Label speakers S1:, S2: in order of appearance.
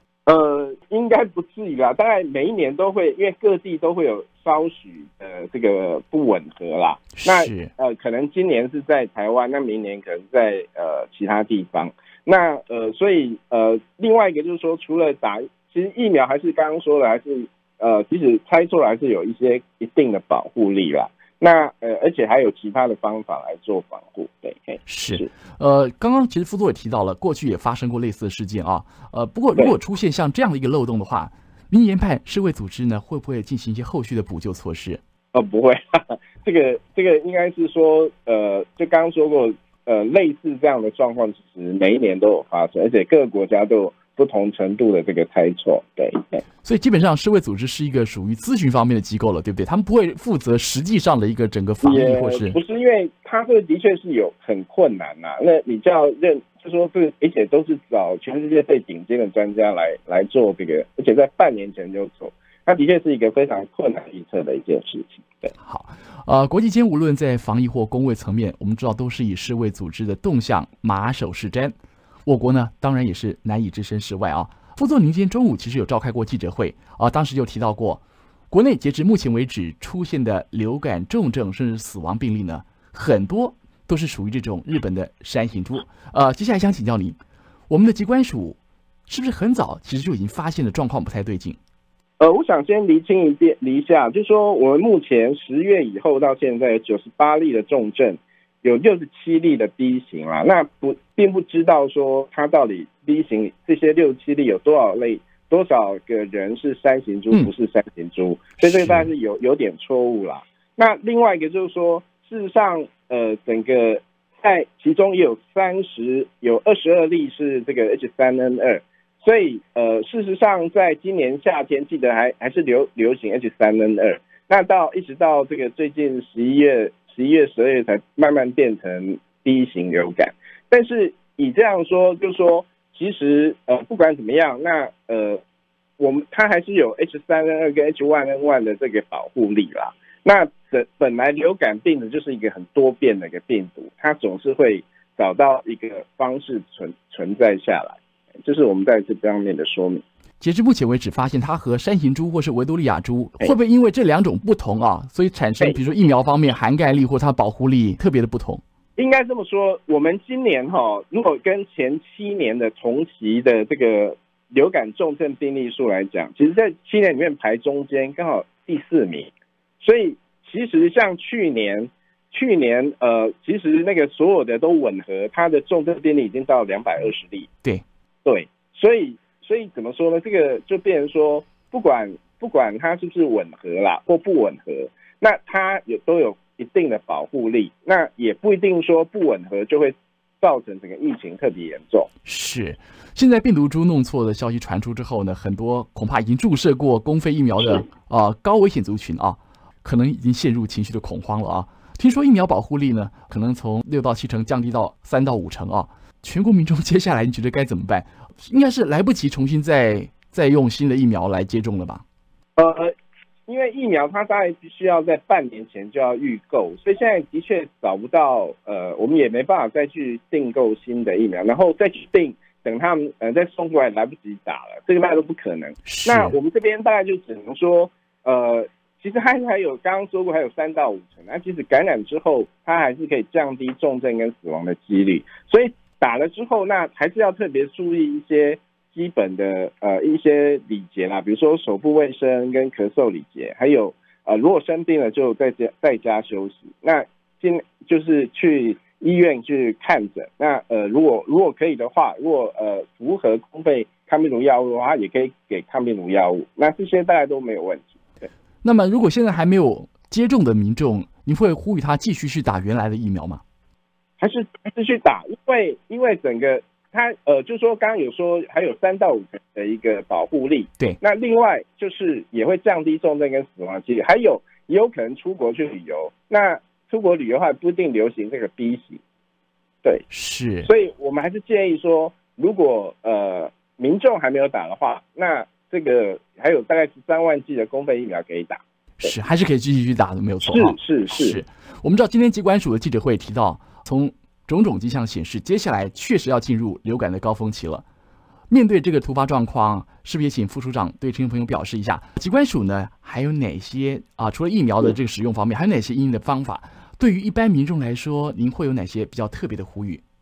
S1: 呃，应该不至于啦。大概每一年都会，因为各地都会有稍许的这个不吻合啦。那呃，可能今年是在台湾，那明年可能在呃其他地方。那呃，所以呃，另外一个就是说，除了打，其实疫苗还是刚刚说的，还是呃，即使猜错了，还是有一些一定的保护力啦。那呃，而且还有其他的方法来做防护，对，
S2: 是，呃，刚刚其实副座也提到了，过去也发生过类似的事件啊，呃，不过如果出现像这样的一个漏洞的话，民研判世卫组织呢会不会进行一些后续的补救措施？
S1: 哦，不会，这个这个应该是说，呃，就刚刚说过，呃，类似这样的状况其实每一年都有发生，而且各个国家都有。不同程度的这个猜错，对对，
S2: 所以基本上世卫组织是一个属于咨询方面的机构了，对不对？他们不会负责实际上的一个整个防疫，或是
S1: 不是？因为他这个的确是有很困难呐。那你就要认，就说是而且都是找全世界最顶尖的专家来来做这个，而且在半年前就做，它的确是一个非常困难预测的一件事情。对，
S2: 好，呃，国际间无论在防疫或工卫层面，我们知道都是以世卫组织的动向马首是瞻。我国呢，当然也是难以置身事外啊。副座，您今天中午其实有召开过记者会啊，当时就提到过，国内截至目前为止出现的流感重症甚至死亡病例呢，很多都是属于这种日本的山形猪。呃，接下来想请教您，我们的机关署是不是很早其实就已经发现了状况不太对劲？
S1: 呃，我想先厘清一遍，一下，就是说我们目前十月以后到现在有九十八例的重症。有六十七例的 B 型啦，那不并不知道说它到底 B 型这些六七例有多少类多少个人是三型猪不是三型猪，所以这个当然是有有点错误啦。那另外一个就是说，事实上，呃，整个在其中也有三十有二十二例是这个 H 三 N 二，所以呃，事实上在今年夏天记得还还是流流行 H 三 N 二，那到一直到这个最近十一月。十一月、十二月才慢慢变成 B 型流感，但是你这样说，就说其实呃，不管怎么样，那呃，我们它还是有 H 三 N 二跟 H one N one 的这个保护力啦。那本本来流感病毒就是一个很多变的一个病毒，它总是会找到一个方式存存在下来，就是我们在这方面的说明。
S2: 截至目前为止，发现它和山形猪或是维多利亚猪会不会因为这两种不同啊，所以产生比如说疫苗方面涵盖力或它保护力特别的不同？
S1: 应该这么说，我们今年哈，如果跟前七年的同期的这个流感重症病例数来讲，其实在七年里面排中间，刚好第四名。所以其实像去年，去年呃，其实那个所有的都吻合，它的重症病例已经到两百二十例。
S2: 对
S1: 对，所以。所以怎么说呢？这个就变成说，不管不管它是不是吻合啦，或不吻合，那它也都有一定的保护力，那也不一定说不吻合就会造成整个疫情特别严重。
S2: 是，现在病毒株弄错的消息传出之后呢，很多恐怕已经注射过公费疫苗的啊高危险族群啊，可能已经陷入情绪的恐慌了啊。听说疫苗保护力呢，可能从六到七成降低到三到五成啊。全国民众接下来你觉得该怎么办？应该是来不及重新再再用新的疫苗来接种了吧？
S1: 呃，因为疫苗它大概必须要在半年前就要预购，所以现在的确找不到，呃，我们也没办法再去订购新的疫苗，然后再去订，等他们呃再送过来来不及打了，这个大家都不可能。那我们这边大概就只能说，呃，其实还还有刚刚说过还有三到五成，那即使感染之后，它还是可以降低重症跟死亡的几率，所以打了之后，那还是要特别注意一些。基本的呃一些礼节啦，比如说手部卫生跟咳嗽礼节，还有呃如果生病了就在家在家休息。那今就是去医院去看诊。那呃如果如果可以的话，如果呃符合公费抗病毒药物的话，也可以给抗病毒药物。那这些大家都没有问题。对。
S2: 那么如果现在还没有接种的民众，你会呼吁他继续去打原来的疫苗吗？
S1: 还是还是去打？因为因为整个。它呃，就是说刚刚有说还有三到五成的一个保护力，
S2: 对。
S1: 那另外就是也会降低重症跟死亡几率，还有也有可能出国去旅游。那出国旅游的话，不一定流行这个 B 型，对，
S2: 是。
S1: 所以我们还是建议说，如果呃民众还没有打的话，那这个还有大概十三万剂的公费疫苗可以打，
S2: 是还是可以继续去打的，没有错。
S1: 是是是。
S2: 我们知道今天疾管署的记者会提到从。种种迹象显示，接下来确实要进入流感的高峰期了。面对这个突发状况，是不是也请副署长对听众朋友表示一下，疾管署呢还有哪些啊？除了疫苗的这个使用方面，还有哪些应用的方法？对于一般民众来说，您会有哪些比较特别的呼吁？